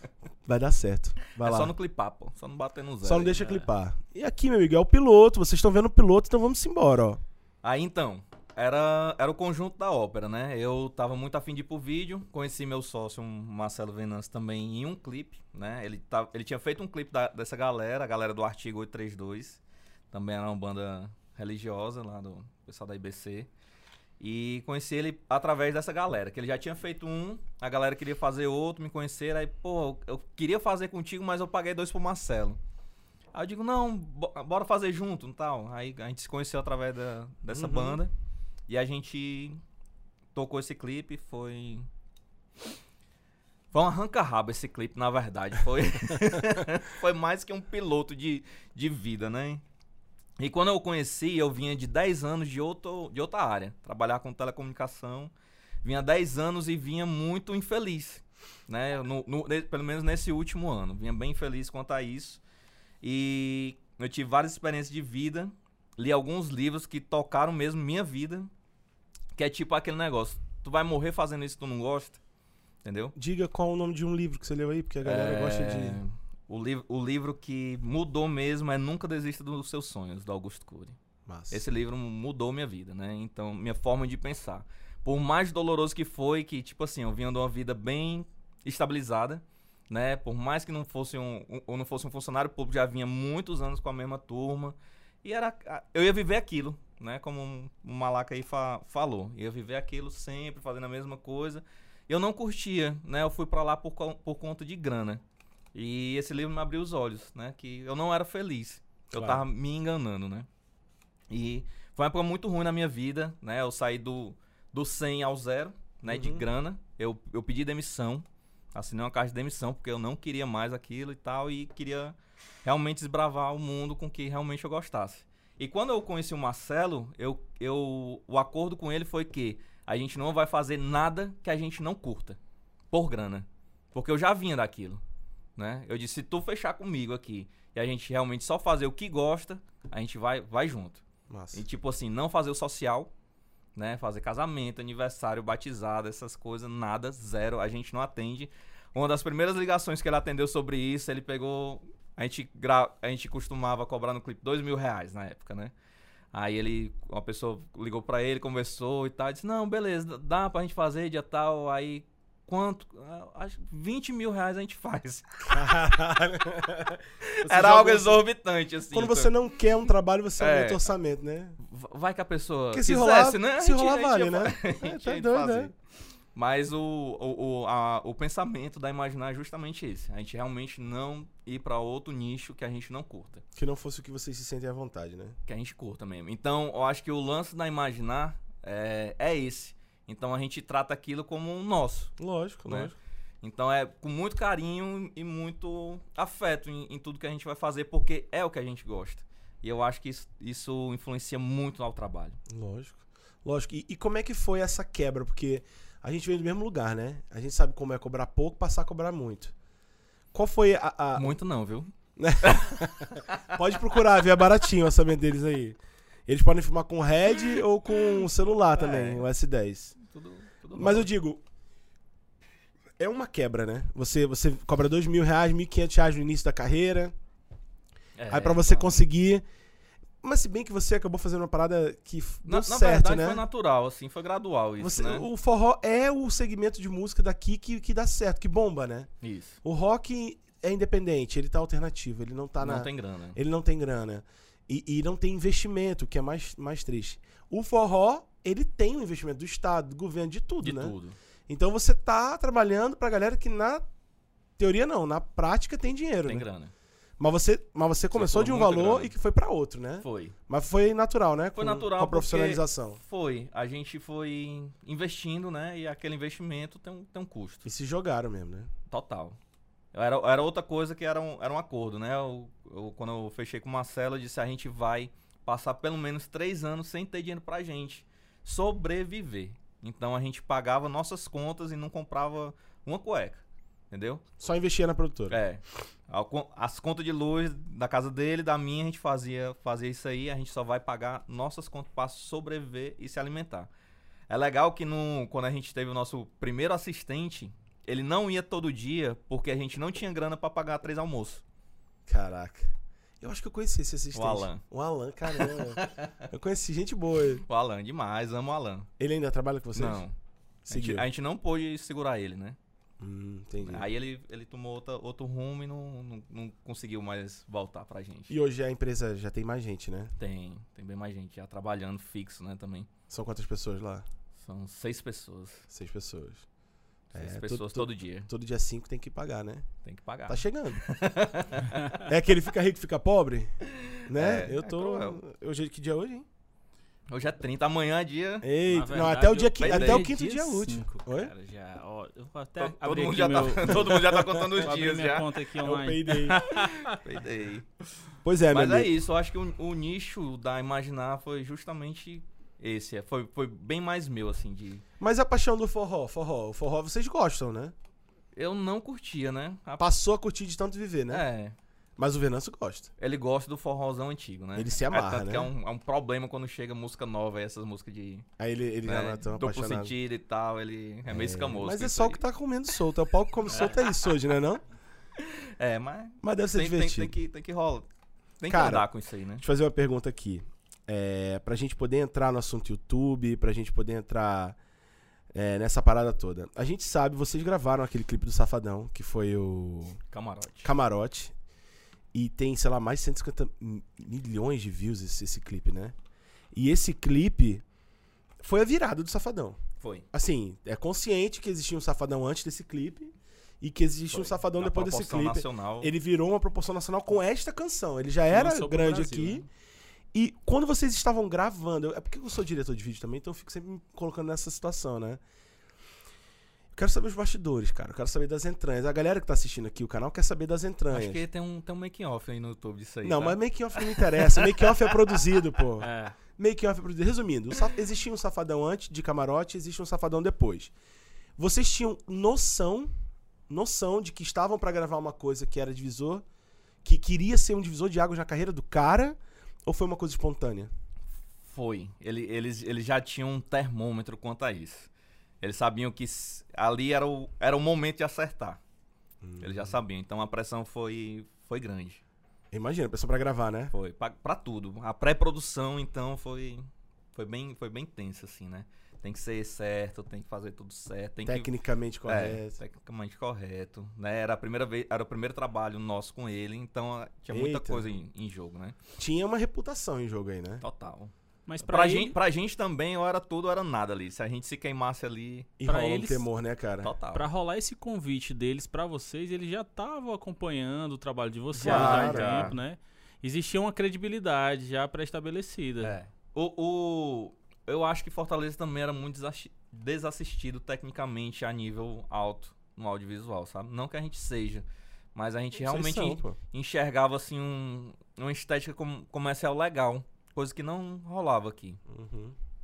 Vai dar certo. Vai é lá. só não clipar, pô. Só não bater no zero. Só não aí. deixa É. clipar. E aqui, meu amigo, é o piloto. Vocês estão vendo o piloto, então vamos embora, ó. Aí então, era, era o conjunto da ópera, né? Eu tava muito afim de ir pro vídeo, conheci meu sócio, um Marcelo Venâncio, também em um clipe, né? Ele, tava, ele tinha feito um clipe da- dessa galera, a galera do Artigo 832, também era uma banda religiosa lá do pessoal da IBC. E conheci ele através dessa galera, que ele já tinha feito um, a galera queria fazer outro, me conheceram, aí, pô, eu queria fazer contigo, mas eu paguei dois pro Marcelo. Aí eu digo, não, bo- bora fazer junto e tal. Aí a gente se conheceu através da- dessa Uhum. banda. E a gente tocou esse clipe, foi. Foi um arranca-rabo esse clipe, na verdade. Foi, foi mais que um piloto de, de vida, né? E quando eu conheci, eu vinha de 10 anos de, outro, de outra área. Trabalhar com telecomunicação. Vinha 10 anos e vinha muito infeliz. Né? No- no- ne- pelo menos nesse último ano. Vinha bem infeliz quanto a isso. E eu tive várias experiências de vida. Li alguns livros que tocaram mesmo minha vida. Que é tipo aquele negócio. Tu vai morrer fazendo isso que tu não gosta. Entendeu? Diga qual o nome de um livro que você leu aí, porque a galera É, gosta de. O, liv o livro que mudou mesmo é Nunca Desista dos Seus Sonhos, do Augusto Cury. Massa. Esse livro mudou minha vida, né? Então, minha forma de pensar. Por mais doloroso que foi, que, tipo assim, eu vinha de uma vida bem estabilizada, né? Por mais que não fosse um, um- eu não fosse um funcionário público, já vinha muitos anos com a mesma turma. E era. a- Eu ia viver aquilo, né? Como um- o Malaca aí fa falou. Ia viver aquilo sempre, fazendo a mesma coisa. Eu não curtia, né? Eu fui pra lá por, co- por conta de grana. E esse livro me abriu os olhos, né? Que eu não era feliz. Eu Claro. tava me enganando, né? E foi uma época muito ruim na minha vida, né? Eu saí do, do 100 ao zero, né? De Uhum. grana. Eu, eu pedi demissão. Assinei uma carta de demissão porque eu não queria mais aquilo e tal. E queria realmente desbravar o mundo com o que realmente eu gostasse. E quando eu conheci o Marcelo, eu, eu, o acordo com ele foi que a gente não vai fazer nada que a gente não curta. Por grana. Porque eu já vinha daquilo. Né? Eu disse, se tu fechar comigo aqui e a gente realmente só fazer o que gosta, a gente vai, vai junto. Massa. E tipo assim, não fazer o social, né? Fazer casamento, aniversário, batizado, essas coisas, nada, zero, a gente não atende. Uma das primeiras ligações que ele atendeu sobre isso, ele pegou. A gente, gra... a gente costumava cobrar no clipe dois mil reais na época, né? Aí ele, uma pessoa ligou pra ele, conversou e tal, disse, não, beleza, dá pra gente fazer dia tal, aí quanto? Ah, Acho que 20 mil reais a gente faz. Você Era joga- um- algo exorbitante, assim. Quando sabe? você não quer um trabalho, você É. aumenta o orçamento, né? V- Vai que a pessoa Porque se rolar, quisesse, né? A se gente- rolar a gente vale, ia né? fa- a gente tá ia doido, fazer. é. Mas o, o, o, a- o pensamento da Imaginar é justamente esse. A gente realmente não ir pra outro nicho que a gente não curta. Que não fosse o que vocês se sentem à vontade, né? Que a gente curta mesmo. Então, eu acho que o lance da Imaginar é, é esse. Então, a gente trata aquilo como um nosso. Lógico, Né? lógico. Então é com muito carinho e muito afeto em, em tudo que a gente vai fazer, porque é o que a gente gosta. E eu acho que isso, isso influencia muito ao trabalho. Lógico. Lógico. E, e como é que foi essa quebra? Porque a gente veio do mesmo lugar, né? A gente sabe como é cobrar pouco, passar a cobrar muito. Qual foi a. a- Muito não, viu? Pode procurar, ver baratinho o orçamento deles aí. Eles podem filmar com Red ou com o celular também, É. o S10. Tudo, tudo Mas rola. eu digo. É uma quebra, né? Você, você cobra dois mil reais, mil e quinhentos reais no início da carreira. É, aí pra você claro. conseguir. Mas se bem que você acabou fazendo uma parada que f- deu Na, na certo, verdade, né? foi natural, assim, foi gradual isso, Você- né? O forró é o segmento de música daqui que, que dá certo, que bomba, né? Isso. O rock é independente, ele tá alternativo, ele não tá na. Não tem grana. Ele não tem grana. E, e não tem investimento, que é mais, mais triste. O forró, ele tem um investimento do Estado, do governo, de tudo, de né? tudo. Então você tá trabalhando pra galera que na teoria não, na prática tem dinheiro, Tem né? grana. Mas você, mas você começou por de um muita valor grana. e que foi pra outro, né? Foi. Mas foi natural, né? Foi Com- natural Com a porque- profissionalização. Foi. A gente foi investindo, né? E aquele investimento tem um, tem um custo. E se jogaram mesmo, né? Total. Era, era outra coisa que era um, era um acordo, né? Eu, eu- quando eu fechei com o Marcelo, eu disse: a gente vai passar pelo menos três anos sem ter dinheiro pra gente sobreviver. Então a gente pagava nossas contas e não comprava uma cueca. Entendeu? Só investia na produtora. É. Ao con- As contas de luz da casa dele, da minha, a gente fazia, fazia isso aí. A gente só vai pagar nossas contas para sobreviver e se alimentar. É legal que no, quando a gente teve o nosso primeiro assistente, ele não ia todo dia porque a gente não tinha grana para pagar três almoços. Caraca. Eu acho que eu conheci esse assistente. É. O Alan. O Alan, caramba. eu conheci gente boa. O Alan, demais, amo o Alan. Ele ainda trabalha com vocês? Não, a Seguiu. gente, a gente não pôde segurar ele, né? Hum, entendi. Aí ele, ele tomou outra, outro rumo e não, não, não conseguiu mais voltar pra gente. E hoje a empresa já tem mais gente, né? Tem, tem bem mais gente já trabalhando fixo, né, também. São quantas pessoas lá? São seis pessoas. Seis pessoas. Essas É, pessoas todo- todo dia. Todo dia 5 tem que pagar, né? Tem que pagar. Tá chegando. é que ele fica rico, fica pobre? Né? É, eu é tô. cruel. hoje, que dia é hoje, hein? Hoje é 30, amanhã é dia. Eita, Na não, verdade, até o, eu dia qui- tenho até o ideia quinto dia útil. Oi? Cara, já, ó, eu vou até Todo- todo, abrir mundo aqui já meu, tá, todo mundo já tá contando vou os abrir dias minha já. conta aqui É o online. payday. Peidei. Pois é, Mas meu é amigo. isso, eu acho que o, o nicho da Imaginar foi justamente esse. é, Foi, foi bem mais meu, assim, de. Mas a paixão do forró, forró, o forró vocês gostam, né? Eu não curtia, né? A- Passou a curtir de tanto viver, né? É. Mas o Venâncio gosta. Ele gosta do forrozão antigo, né? Ele se amarra, é, tanto né? Que é, um, é um problema quando chega música nova, essas músicas de. Aí ele, ele já né, não é tão duplo apaixonado. sentido e tal, ele é meio escamoso. Mas com é isso só o aí. que tá comendo solto. É o pau que come solto é isso hoje, né não? É, mas. Mas deve ser Tem, tem, divertido. tem que, tem que rolar. Tem Cara, que andar com isso aí, né? Deixa eu fazer uma pergunta aqui. É, pra gente poder entrar no assunto YouTube, pra gente poder entrar é, nessa parada toda. A gente sabe, vocês gravaram aquele clipe do Safadão, que foi o Camarote. Camarote. E tem, sei lá, mais de 150 mi- milhões de views esse, esse clipe, né? E esse clipe foi a virada do Safadão. Foi. Assim, é consciente que existia um Safadão antes desse clipe e que existe um Foi. Safadão Na depois desse proporção clipe. Nacional, Ele virou uma proporção nacional com esta canção. Ele já era Lançou pro grande Brasil, aqui. né? E quando vocês estavam gravando, eu- é porque eu sou diretor de vídeo também, então eu fico sempre me colocando nessa situação, né? Eu quero saber os bastidores, cara. Eu quero saber das entranhas. A galera que tá assistindo aqui o canal quer saber das entranhas. Acho que tem um, tem um making-off aí no YouTube disso aí. Não, tá? mas make-off não me interessa. Make-off é produzido, pô. É, Make-off é produzido. Resumindo, o saf- existia um safadão antes de camarote, existe um safadão depois. Vocês tinham noção, noção de que estavam pra gravar uma coisa que era divisor, que queria ser um divisor de águas na carreira do cara, ou foi uma coisa espontânea? Foi. Ele, eles, eles já tinham um termômetro quanto a isso. Eles sabiam que s- ali era o, era o momento de acertar. Eles Hum. já sabiam. Então a pressão foi, foi grande. Imagina, pessoa pra gravar, né? Foi. Pra, pra tudo. A pré-produção, então, foi, foi, bem, foi bem tensa, assim, né? Tem que ser certo, tem que fazer tudo certo. Tem que Tecnicamente correto. É, tecnicamente correto. Né? Era a primeira vez, era o primeiro trabalho nosso com ele, então ah, tinha muita Eita. coisa em, em jogo, né? Tinha uma reputação em jogo aí, né? Total. mas pra, Pra, ele, gente, pra gente também, ou era tudo, ou era nada ali. Se a gente se queimasse ali, E Pra rola um eles- temor, né, cara? total. pra rolar esse convite deles pra vocês, eles já estavam acompanhando o trabalho de vocês há um Claro. tempo, né? Existia uma credibilidade já pré-estabelecida. É. O, o- eu acho que Fortaleza também era muito desassi- desassistido tecnicamente a nível alto no audiovisual, sabe? Não que a gente seja, mas a gente Vocês realmente são, pô. enxergava assim um, uma estética com- comercial é legal, coisa que não rolava aqui. Uhum.